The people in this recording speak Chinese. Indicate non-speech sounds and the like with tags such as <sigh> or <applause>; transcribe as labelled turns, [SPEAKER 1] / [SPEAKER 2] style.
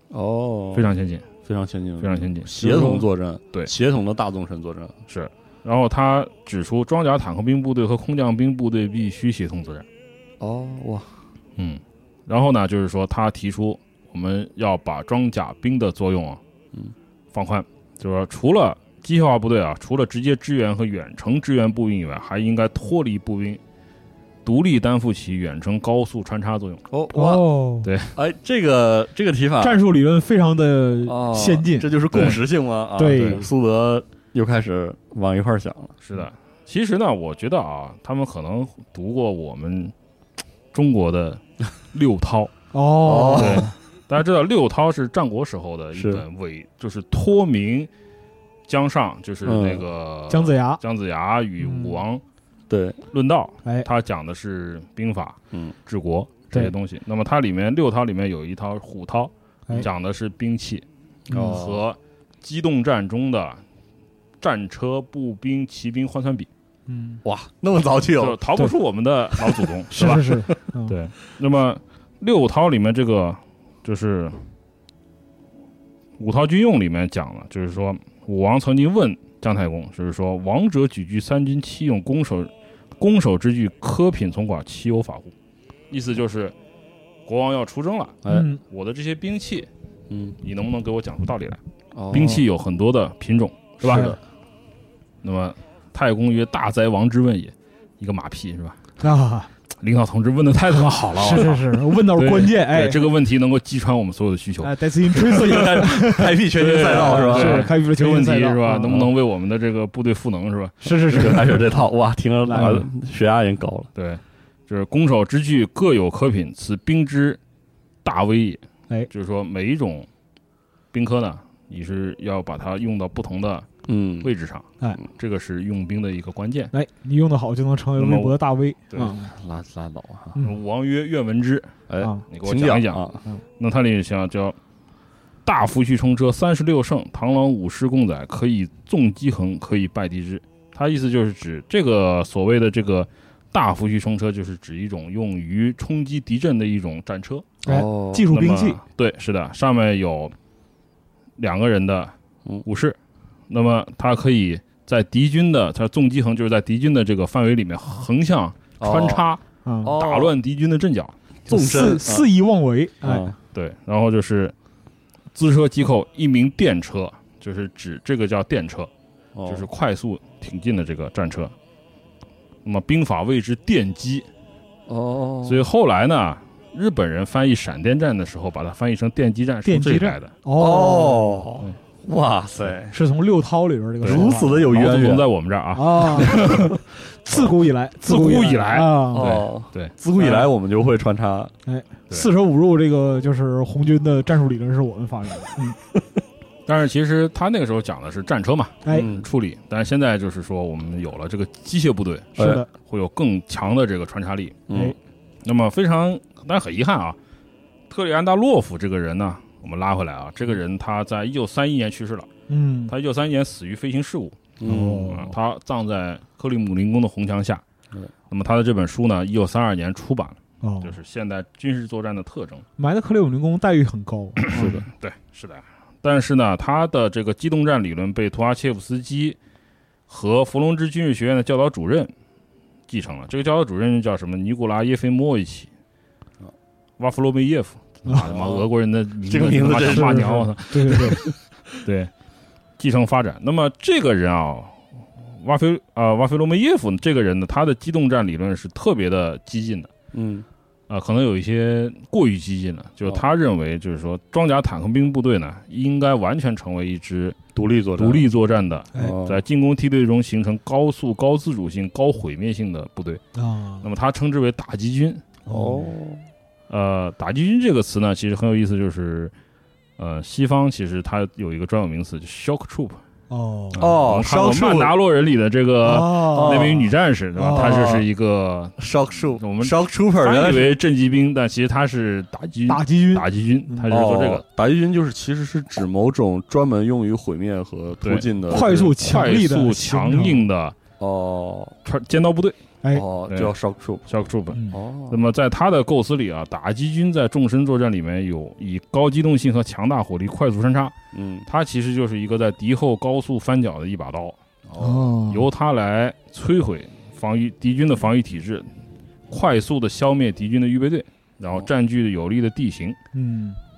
[SPEAKER 1] 哦，
[SPEAKER 2] 非常先进，
[SPEAKER 1] 非常先进，
[SPEAKER 2] 非常先进，
[SPEAKER 1] 协同作战，
[SPEAKER 2] 对
[SPEAKER 1] 协同的大纵深作战，
[SPEAKER 2] 是。然后他指出，装甲坦克兵部队和空降兵部队必须协同作战。
[SPEAKER 1] 哦哇，
[SPEAKER 2] 嗯，然后呢，就是说他提出我们要把装甲兵的作用啊，
[SPEAKER 1] 嗯，
[SPEAKER 2] 放宽，就是说除了机械化部队啊，除了直接支援和远程支援步兵以外，还应该脱离步兵，独立担负起远程高速穿插作用。
[SPEAKER 1] 哦哇，
[SPEAKER 3] 哦，
[SPEAKER 1] 哎，这个这个提法
[SPEAKER 3] 战术理论非常的
[SPEAKER 1] 哦
[SPEAKER 3] 先进
[SPEAKER 1] 这。就是共识性吗？啊，
[SPEAKER 3] 对
[SPEAKER 1] 苏德又开始往一块儿想了，
[SPEAKER 2] 是的，其实呢，我觉得啊，他们可能读过我们中国的六韬，
[SPEAKER 3] 哦，
[SPEAKER 2] 对， <laughs> 大家知道六韬是战国时候的一
[SPEAKER 1] 啊是
[SPEAKER 2] 本伪，就是脱名姜尚，就是
[SPEAKER 1] 嗯
[SPEAKER 2] 那个
[SPEAKER 3] 姜子牙，嗯
[SPEAKER 2] 姜子牙与武王
[SPEAKER 1] 对，
[SPEAKER 2] 论道，
[SPEAKER 3] 哎，
[SPEAKER 2] 他讲的是兵法、
[SPEAKER 1] 嗯，
[SPEAKER 2] 治国这些
[SPEAKER 3] 对
[SPEAKER 2] 东西。那么它里面六韬里面有一韬虎韬
[SPEAKER 3] 哎，
[SPEAKER 2] 讲的是兵器
[SPEAKER 3] 嗯
[SPEAKER 1] 哦
[SPEAKER 2] 和机动战中的战车、步兵、骑兵换算比，
[SPEAKER 3] 嗯，
[SPEAKER 1] 哇，那么早哦就
[SPEAKER 2] 就
[SPEAKER 1] 有，
[SPEAKER 2] 逃不出我们的老祖
[SPEAKER 1] <laughs>
[SPEAKER 2] 宗，
[SPEAKER 3] 是
[SPEAKER 2] 吧
[SPEAKER 3] 是？是，嗯
[SPEAKER 2] 对。那么六韬里面这个就是五韬军用里面讲了，就是说武王曾经问姜太公，就是说王者举居三军七用，攻守攻守之具，苛品从寡，其有法乎？意思就是国王要出征了，
[SPEAKER 1] 哎，
[SPEAKER 3] 嗯
[SPEAKER 2] 我的这些兵器，
[SPEAKER 1] 嗯，
[SPEAKER 2] 你能不能给我讲出道理来？
[SPEAKER 1] 哦
[SPEAKER 2] 兵器有很多的品种，是吧？
[SPEAKER 3] 是的
[SPEAKER 2] 那么太公曰：“大哉王之问也。”一个马屁是吧？
[SPEAKER 3] 啊，
[SPEAKER 2] 领导同志问的太他妈好了，我
[SPEAKER 3] 是
[SPEAKER 2] 操
[SPEAKER 3] 是是，问到了
[SPEAKER 2] 对
[SPEAKER 3] 关键，
[SPEAKER 2] 对
[SPEAKER 3] 哎，
[SPEAKER 2] 这个问题能够击穿我们所有的需求。
[SPEAKER 3] 哎，带刺
[SPEAKER 2] <laughs>
[SPEAKER 3] interest
[SPEAKER 1] 开辟全
[SPEAKER 3] <laughs>
[SPEAKER 1] 新赛道是吧？
[SPEAKER 2] 对
[SPEAKER 3] 是开辟了
[SPEAKER 2] 这个问题是吧？能
[SPEAKER 3] 能
[SPEAKER 2] 不能为我们的这个部队赋能是吧？
[SPEAKER 3] 啊是是，
[SPEAKER 1] <laughs>
[SPEAKER 2] <laughs>
[SPEAKER 1] 就是开始这套，哇，听着
[SPEAKER 3] 来
[SPEAKER 2] 了
[SPEAKER 1] 血压已经高了，
[SPEAKER 2] 对，就是攻守之具，各有科品，此兵之大威也。
[SPEAKER 3] 哎
[SPEAKER 2] 就是说每一种兵科呢，你是要把它用到不同的
[SPEAKER 1] 嗯，
[SPEAKER 2] 位置上。
[SPEAKER 3] 哎
[SPEAKER 2] 这个是用兵的一个关键。
[SPEAKER 3] 哎，你用的好就能成为微博的大 V
[SPEAKER 2] 那么
[SPEAKER 3] 啊
[SPEAKER 1] 拉拉倒啊，
[SPEAKER 3] 嗯
[SPEAKER 2] 王曰：“愿闻之。
[SPEAKER 1] 哎，
[SPEAKER 3] 啊，
[SPEAKER 2] 你给我
[SPEAKER 1] 请
[SPEAKER 2] 讲一讲。
[SPEAKER 1] 啊，
[SPEAKER 2] 那它里想叫大夫去冲车，三十六胜，螳螂五狮共载，可以纵击横，可以败敌之。它意思就是指这个所谓的这个大夫去冲车，就是指一种用于冲击敌阵的一种战车，
[SPEAKER 3] 哎
[SPEAKER 1] 哦
[SPEAKER 3] 技术兵器
[SPEAKER 2] 那么。对，是的，上面有两个人的
[SPEAKER 1] 嗯
[SPEAKER 2] 武士，那么它可以在敌军的它纵击横，就是在敌军的这个范围里面横向穿插，
[SPEAKER 3] 啊，
[SPEAKER 1] 哦
[SPEAKER 2] 打乱敌军的阵脚。
[SPEAKER 3] 就
[SPEAKER 1] 纵深
[SPEAKER 3] 肆肆意妄为，哎，
[SPEAKER 1] 啊，
[SPEAKER 2] 对，然后就是资车机构一名电车，就是指这个叫电车，
[SPEAKER 1] 哦
[SPEAKER 2] 就是快速挺进的这个战车。那么兵法谓之电击，
[SPEAKER 1] 哦，
[SPEAKER 2] 所以后来呢，日本人翻译闪电战的时候，把它翻译成电击战，是
[SPEAKER 3] 电
[SPEAKER 2] 从这里
[SPEAKER 3] 击战
[SPEAKER 2] 来的。
[SPEAKER 3] 哦，
[SPEAKER 1] 哦，哇塞，
[SPEAKER 3] 是从六韬里边这个说法
[SPEAKER 1] 如此的有
[SPEAKER 2] 毛泽
[SPEAKER 1] 渊
[SPEAKER 2] 东
[SPEAKER 1] 源
[SPEAKER 2] 在我们这儿啊，
[SPEAKER 3] 啊，
[SPEAKER 1] <laughs>
[SPEAKER 3] 自古以来，
[SPEAKER 2] 自古以
[SPEAKER 3] 以
[SPEAKER 2] 来
[SPEAKER 3] 啊，哎
[SPEAKER 1] 哦，
[SPEAKER 2] 对，
[SPEAKER 1] 自古以来我们就会穿插，
[SPEAKER 3] 四舍五入，这个就是红军的战术理论是我们发明的，嗯，
[SPEAKER 2] 但是其实他那个时候讲的是战车嘛，
[SPEAKER 3] 哎，
[SPEAKER 1] 嗯
[SPEAKER 2] 处理，但是现在就是说我们有了这个机械部队，
[SPEAKER 1] 呃
[SPEAKER 3] 是的，
[SPEAKER 1] 哎
[SPEAKER 2] 会有更强的这个穿插力。
[SPEAKER 3] 哎
[SPEAKER 1] 嗯，
[SPEAKER 2] 那么非常，但是很遗憾啊，特里安达洛夫这个人呢，我们拉回来啊，这个人他在一九三一年去世了，
[SPEAKER 3] 嗯，
[SPEAKER 2] 他一九三一年死于飞行事故，
[SPEAKER 3] 哦
[SPEAKER 1] 嗯
[SPEAKER 2] 啊，他葬在克里姆林宫的红墙下
[SPEAKER 1] 嗯。
[SPEAKER 2] 那么他的这本书呢，一九三二年出版了，
[SPEAKER 3] 哦
[SPEAKER 2] 就，是《现代军事作战的特征》。
[SPEAKER 3] 埋的克里姆林宫待遇很高，
[SPEAKER 1] <clears throat>
[SPEAKER 3] 啊
[SPEAKER 1] 是的，
[SPEAKER 2] 对，是的。但是呢，他的这个机动战理论被图阿切夫斯基和伏龙芝军事学院的教导主任
[SPEAKER 1] <laughs>
[SPEAKER 2] 继承了。这个教导主任叫什么？尼古拉耶菲莫维奇、瓦夫罗梅耶夫。啊，他妈俄国人的
[SPEAKER 1] 哦这个名字真
[SPEAKER 2] 骂
[SPEAKER 1] <laughs>
[SPEAKER 2] 娘，我操！
[SPEAKER 3] 对对对，
[SPEAKER 2] 对，继承发展。那么这个人啊，瓦菲啊、瓦菲罗梅耶夫呢这个人呢，他的机动战理论是特别的激进的
[SPEAKER 1] 嗯
[SPEAKER 2] 啊、可能有一些过于激进了。
[SPEAKER 1] 哦
[SPEAKER 2] 就是他认为，就是说装甲坦克兵部队呢，应该完全成为一支
[SPEAKER 1] 独立作战，
[SPEAKER 2] 独立作战的，
[SPEAKER 3] 哎
[SPEAKER 1] 哦
[SPEAKER 2] 在进攻梯队中形成高速、高自主性、高毁灭性的部队。
[SPEAKER 3] 啊
[SPEAKER 2] 那，么他称之为打击军。
[SPEAKER 1] 哦，
[SPEAKER 2] 呃，打击军这个词呢，其实很有意思，就是。呃，西方其实它有一个专有名词，就 shock troop，呃
[SPEAKER 3] 哦
[SPEAKER 1] 哦
[SPEAKER 2] 我们看
[SPEAKER 1] 烧
[SPEAKER 2] 过
[SPEAKER 1] 树
[SPEAKER 2] 曼达洛人里的这
[SPEAKER 1] 呃
[SPEAKER 2] 个
[SPEAKER 3] 哦
[SPEAKER 2] 那名女战士，对吧
[SPEAKER 3] 哦？
[SPEAKER 2] 她就是一个，
[SPEAKER 1] Shock Troop，
[SPEAKER 2] 我们
[SPEAKER 1] Shock Trooper
[SPEAKER 2] 她以
[SPEAKER 1] 哦原来
[SPEAKER 2] 为正击兵，但其实她是打击
[SPEAKER 3] 打击军
[SPEAKER 2] 打击军，
[SPEAKER 3] 嗯
[SPEAKER 2] 她是做这个
[SPEAKER 1] 哦打击军就是其实是指某种专门用于毁灭和突进的
[SPEAKER 3] 快速强
[SPEAKER 2] 快
[SPEAKER 3] 力的
[SPEAKER 2] 速
[SPEAKER 3] 形
[SPEAKER 2] 强
[SPEAKER 3] 成
[SPEAKER 2] 硬的
[SPEAKER 1] 哦
[SPEAKER 2] 穿尖刀部队
[SPEAKER 3] 哎
[SPEAKER 1] 哦，
[SPEAKER 2] 对
[SPEAKER 1] 叫 Shock Troop
[SPEAKER 2] s h o c k Troop）。
[SPEAKER 3] 嗯
[SPEAKER 1] 哦
[SPEAKER 2] 那，么在她的构思里啊，打击军在纵深作战里面有以高机动性和强大火力快速穿插，
[SPEAKER 1] 嗯
[SPEAKER 2] 它其实就是一个在敌后高速翻脚的一把刀，
[SPEAKER 3] 哦
[SPEAKER 2] 由它来摧毁防御敌军的防御体制，快速的消灭敌军的预备队，然后
[SPEAKER 1] 哦
[SPEAKER 2] 占据有利的地形。
[SPEAKER 3] 嗯